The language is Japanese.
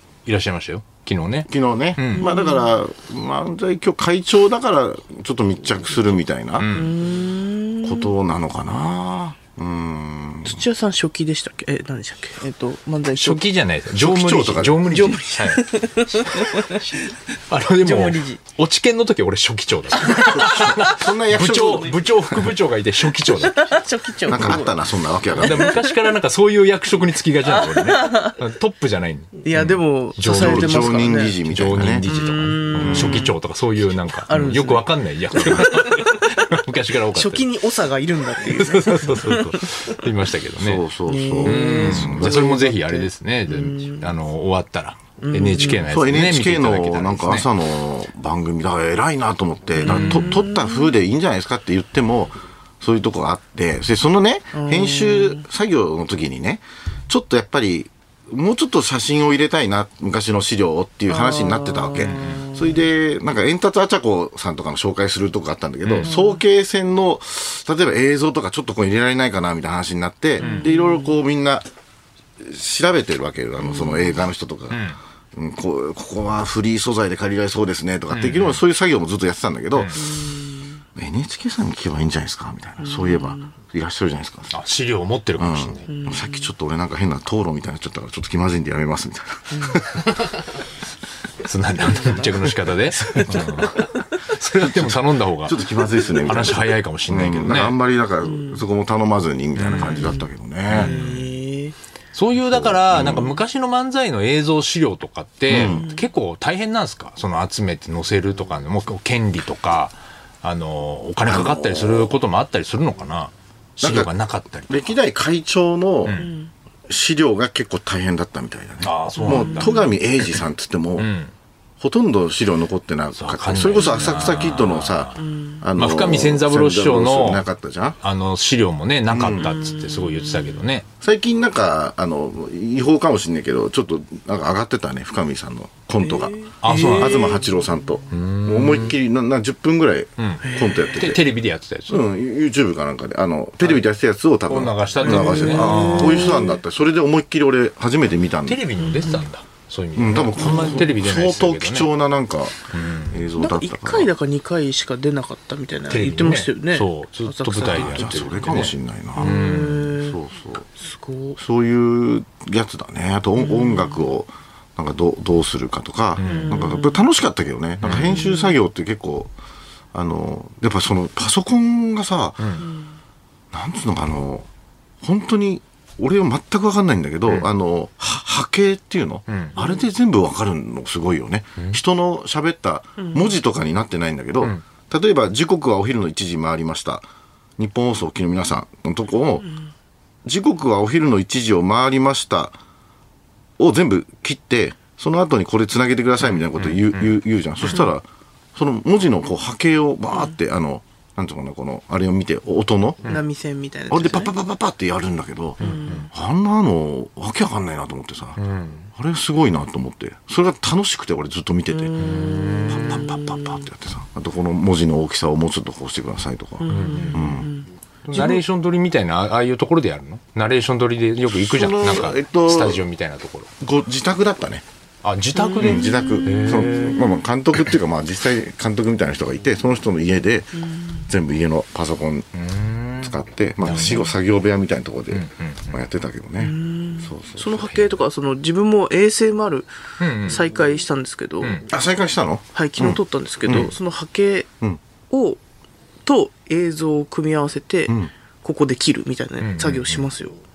いらっしゃいましたよ。昨日ね。昨日ね、まあだから漫才協会長だからちょっと密着するみたいなことなのかなうん土屋さん初期でしたっけえ何でしたっけえっと漫才初期じゃないです。常務理長事と。か常務理事。常務理はい、あの、で常も務理事、落ち研の時俺初期長だった。そんな役部長、職部長、副部長がいて初期長だった。初期長なんかあったなそんなわけわかだんないから昔からなんかそういう役職につきがちなんですよ俺ね。トップじゃないの。いやでも支常え務て理常ますから任理ね事みたい常な任ね理事とかね、初期長とかそういうなんか、るんですねよくわかんない役 昔から多かった。初期に長がいるんだっ ていうそうそうそうそう。言いましたけどね。そうそうそう、じゃあそれもぜひあれですね、じゃああの終わったら NHK のやつそでうね、見 NHK ていただけたらのなでんすねか朝の番組だから偉いなと思って、だからと撮った風でいいんじゃないですかって言ってもそういうとこがあってでそのね編集作業の時にねちょっとやっぱりもうちょっと写真を入れたいな昔の資料をっていう話になってたわけそれでなんか円達あちゃこさんとかの紹介するとこがあったんだけど、総慶戦の例えば映像とかちょっとこれ入れられないかなみたいな話になって、でいろいろこうみんな調べてるわけよあのその映画の人とかが、うんこうここはフリー素材で借りられそうですねとかって、昨日そういう作業もずっとやってたんだけど、NHK さんに聞けばいいんじゃないですかみたいな、そういえばいらっしゃるじゃないですか、あ資料を持ってるかもしれない。うんさっきちょっと俺なんか変な討論みたいになっちゃったからちょっと気まずいんでやめますみたいな、そんななんか密着の仕方で。うんそれはでも頼んだ方が ちょっと気まずいですねみたいな話早いかもしれないけどうんんねか。あんまりだからそこも頼まずにみたいな感じだったけどね、そういうだから、なんか昔の漫才の映像資料とかって、結構大変なんですかその集めて載せるとか、もう権利とか、あの、お金かかったりすることもあったりするのかな資料がなかったり。歴代会長の資料が結構大変だったみたいだね、ああ、そうなもうんだ。戸上英二さんっつっても、ほとんど資料残ってなわかっかんないたなそれこそ浅草キッドのさ、あまあ深見千三郎師匠の千三郎なかったじゃんあの、資料もね、なかったっつってすごい言ってたけどね。最近なんかあの違法かもしんないけどちょっとなんか上がってたね深見さんのコントが、あ、そうなんだ。東八郎さんともう思いっきりなな10分ぐらいコントやってでて、テレビでやってたやつ。うん、YouTube かなんかであのテレビでやってたやつを多分を流したって流ことねしてたあーこういう人なんだってそれで思いっきり俺初めて見たんだテレビにも出てたんだ。そういう意味うん、で多は。分あんまりテレビ出ないで相すけど当ね貴重ななんか映像なだんかった1から回だか2回しか出なかったみたいなテレビ言ねってましたよねそうずっと舞台でやってじるゃあそれかもしんないな、そうそうすごいそういうやつだねあと音,、楽をなんかどうどうするかとか,、なんかやっぱり楽しかったけどねなんか編集作業って結構、あのやっぱそのパソコンがさ、なんつうのかあの本当に俺は全く分かんないんだけど、あのは波形っていうの、あれで全部分かるのすごいよね、人の喋った文字とかになってないんだけど、例えば時刻はお昼の1時回りました日本放送機の皆さんのとこを、時刻はお昼の1時を回りましたを全部切ってその後にこれつなげてくださいみたいなこと言う,、言う言うじゃん、そしたらその文字のこう波形をバーって、あのなんていうのかなこのあれを見て音の、波線みたいなやつあれですねパパパパパってやるんだけど、あんなのわけわかんないなと思ってさ、あれすごいなと思ってそれが楽しくて俺ずっと見てて、パッパッパッパッパッってやってさあとこの文字の大きさをもうちょっとこうしてくださいとか、ナレーション撮りみたいなあああいうところでやるのナレーション撮りでよく行くじゃんそのなんか、えっとスタジオみたいなところご自宅だったねあ自宅で、自宅その、まあ、まあ監督っていうか、まあ、実際監督みたいな人がいてその人の家で全部家のパソコン使って、まあ、死後作業部屋みたいなところで、まあ、やってたけどね、そうそうその波形とかその自分も ASMR 再開したんですけど、あ再開したのはい、昨日撮ったんですけど、その波形んを、と映像を組み合わせて、ここで切るみたいなね、作業しますよ。